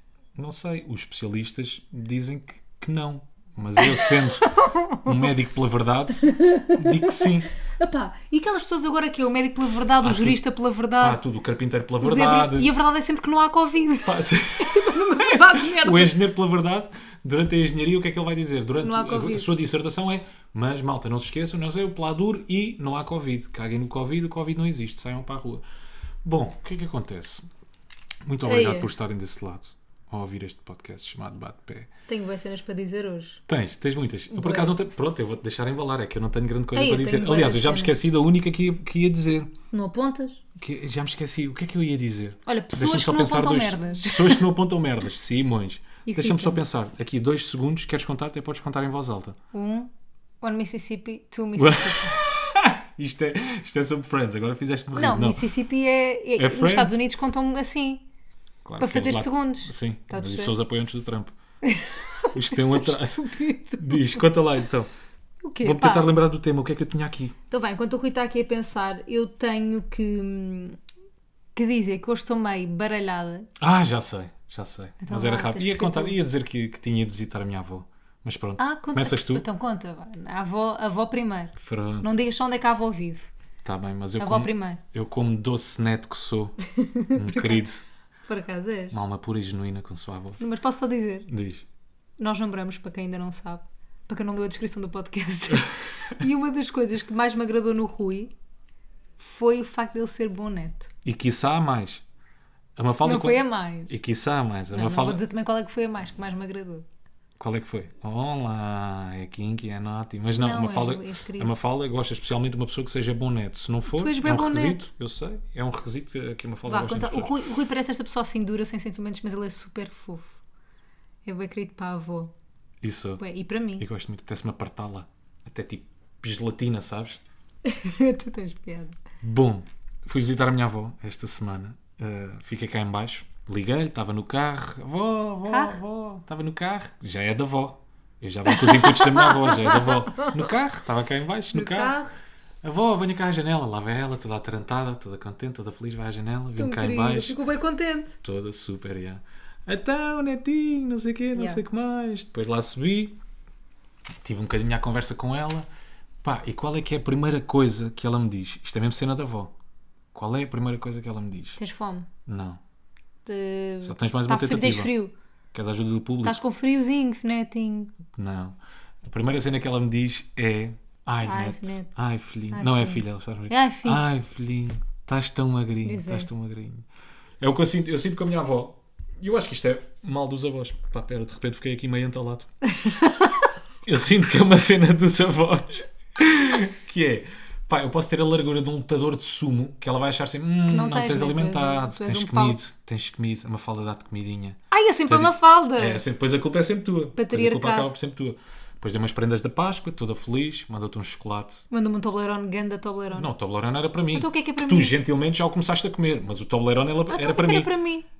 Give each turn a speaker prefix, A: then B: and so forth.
A: Não sei, os especialistas dizem que, que não. Mas eu, sendo um médico pela verdade, digo que sim.
B: Epá, e aquelas pessoas agora que é o médico pela verdade, o
A: Ah, tu-
B: jurista pela
A: Há
B: verdade,
A: tudo, o carpinteiro pela
B: o zebra-
A: verdade.
B: E a verdade é sempre que não há Covid.
A: Pá, se-
B: É sempre uma verdade de merda.
A: O engenheiro, pela verdade, durante a engenharia, o que é que ele vai dizer? Durante
B: Não há
A: a,
B: Covid.
A: a sua dissertação é: Mas malta, não se esqueçam, nós é o Pladur e não há Covid. Caguem no Covid, o Covid não existe, saiam para a rua. Bom, o que é que acontece? Muito obrigado
B: Eia.
A: por estarem desse lado a ouvir este podcast chamado Bate-Pé.
B: Tenho boas cenas para dizer hoje.
A: Tens, tens muitas. Eu por
B: Bué.
A: acaso não tenho. Pronto, eu vou-te deixar embalar, é que eu não tenho grande coisa
B: Ei, eu
A: para
B: tenho
A: dizer.
B: bué
A: Aliás,
B: de
A: eu já me
B: cenas.
A: esqueci da única que ia, que ia dizer.
B: Não apontas?
A: Que- já me esqueci. O que é que eu ia dizer?
B: Olha, pessoas
A: Deixa-me
B: que não apontam
A: dois-
B: merdas.
A: Pessoas que não apontam merdas, Simões.
B: E que
A: Deixa-me só
B: ficam.
A: pensar. Aqui, dois segundos, queres contar? Até podes contar em voz alta.
B: Um, one Mississippi, two Mississippi.
A: Isto é, isto é sobre Friends, agora fizeste-me rir.
B: Não, Mississippi é. é-
A: É
B: nos
A: Friends.
B: Estados Unidos contam assim.
A: Claro
B: para
A: que eles
B: fazer segundos.
A: Sim,
B: a
A: mas isso
B: perceber? é
A: são os apoiantes do Trump. Os que têm um atraso.
B: Estúpido.
A: Diz, conta lá então.
B: O quê?
A: Vou-me
B: Pá,
A: tentar lembrar do tema, o que é que eu tinha aqui?
B: Então bem, enquanto o Rui está aqui a pensar, eu tenho que, hum, que dizer que hoje estou meio baralhada.
A: Ah, já sei, já sei.
B: Então
A: mas era
B: vá,
A: rápido.
B: tens
A: Ia,
B: que ser
A: contar,
B: tu.
A: ia dizer que, que tinha ido visitar a minha avó. Mas pronto,
B: Ah, conta.
A: começas tu.
B: Então conta, vá. a avó, a avó primeiro.
A: Pronto.
B: Não digas só onde é que a avó vive.
A: Tá bem, mas eu
B: A avó
A: como,
B: primeiro.
A: eu como doce neto que sou, um querido,
B: Por acaso és?
A: uma alma pura e genuína com sua avó.
B: Mas posso só dizer,
A: Diz.
B: nós nombramos, para quem ainda não sabe, para quem não leu a descrição do podcast. e uma das coisas que mais me agradou no Rui foi o facto dele ser bom neto.
A: E quiçá há mais. A Mafalda
B: Não foi a mais.
A: E quiçá há mais. A
B: Não, não
A: Mafalda...
B: vou dizer também qual é que foi a mais, que mais me agradou.
A: Qual é que foi? Olá, é Kinky, é Nati. Mas não,
B: Não,
A: a, Mafalda,
B: é- é querido.
A: a Mafalda gosta especialmente de uma pessoa que seja bom neto. Se não for,
B: Tu és bem
A: é um
B: bom
A: requisito,
B: neto.
A: eu sei. É um requisito que- que a Mafalda
B: Vá,
A: gosta
B: conta-
A: de
B: o, Rui, o Rui parece esta pessoa assim dura, sem sentimentos, mas ele é super fofo. É bem querido para a avó.
A: Isso.
B: Ué, e para mim?
A: Eu gosto muito, apetece-me apertá-la. Até tipo gelatina, sabes?
B: tu tens piada.
A: Bom, fui visitar a minha avó esta semana. Uh, fiquei cá em baixo. Liguei-lhe, estava no carro. Vó, vó,
B: Carro?
A: vó. Estava no carro. Já é da avó. Eu já vou com os inputs da minha avó, já é da avó. No carro, estava cá em baixo, no,
B: No
A: carro.
B: carro.
A: Avó, venha cá à janela. Lá vai ela, toda atarantada, toda contente, toda feliz. Vai à janela, vem
B: Tão
A: cá em
B: querido,
A: baixo.
B: Ficou bem contente.
A: Toda super, já. Então, netinho, não sei o quê, não
B: Yeah.
A: sei o que mais. Depois lá subi, tive um bocadinho à conversa com ela. Pá, e qual é que é a primeira coisa que ela me diz? Isto é mesmo cena da avó. Qual é a primeira coisa que ela me diz?
B: Tens fome?
A: Não.
B: De...
A: Só tens mais
B: Tá
A: uma
B: frio, tens
A: tentativa.
B: frio.
A: Queres a ajuda do público?
B: Estás com friozinho, finetinho.
A: Não. A primeira cena que ela me diz é. Ai,
B: Ai,
A: neto.
B: neto.
A: Ai, filhinho.
B: Ai,
A: não é
B: filhinho.
A: filha, ela está a ver.
B: Ai, filho.
A: Ai, filhinho. Estás tão magrinho.
B: Pois é.
A: Estás tão magrinho. É o que eu sinto. Eu sinto com a minha avó. E eu acho que isto é mal dos avós. Pá, pera, de repente fiquei aqui meio entalado. eu sinto que é uma cena dos avós. que é. Pá, eu posso ter a largura de um lutador de sumo que ela vai achar assim: hum,
B: não
A: não,
B: tens,
A: tens,
B: né? Tu és um-
A: alimentado,
B: tu és
A: tens
B: um pau."
A: comido, tens comido. É Uma falda dá-te comidinha.
B: Ai, é sempre a
A: Tadinho.
B: Mafalda!
A: É, sempre, depois a culpa é sempre tua. Depois a culpa
B: Ah. Patriarcado.
A: acaba por sempre tua. Depois deu umas prendas da Páscoa, toda feliz, mandou-te um chocolate.
B: Manda-me um Toblerone, ganda Toblerone.
A: Não, o Toblerone era para mim.
B: Então o que é que é para
A: tu
B: mim?
A: gentilmente já o começaste a comer, mas o Toblerone
B: Ah,
A: ela-
B: então
A: era
B: o que é
A: para
B: que
A: mim.
B: era para mim.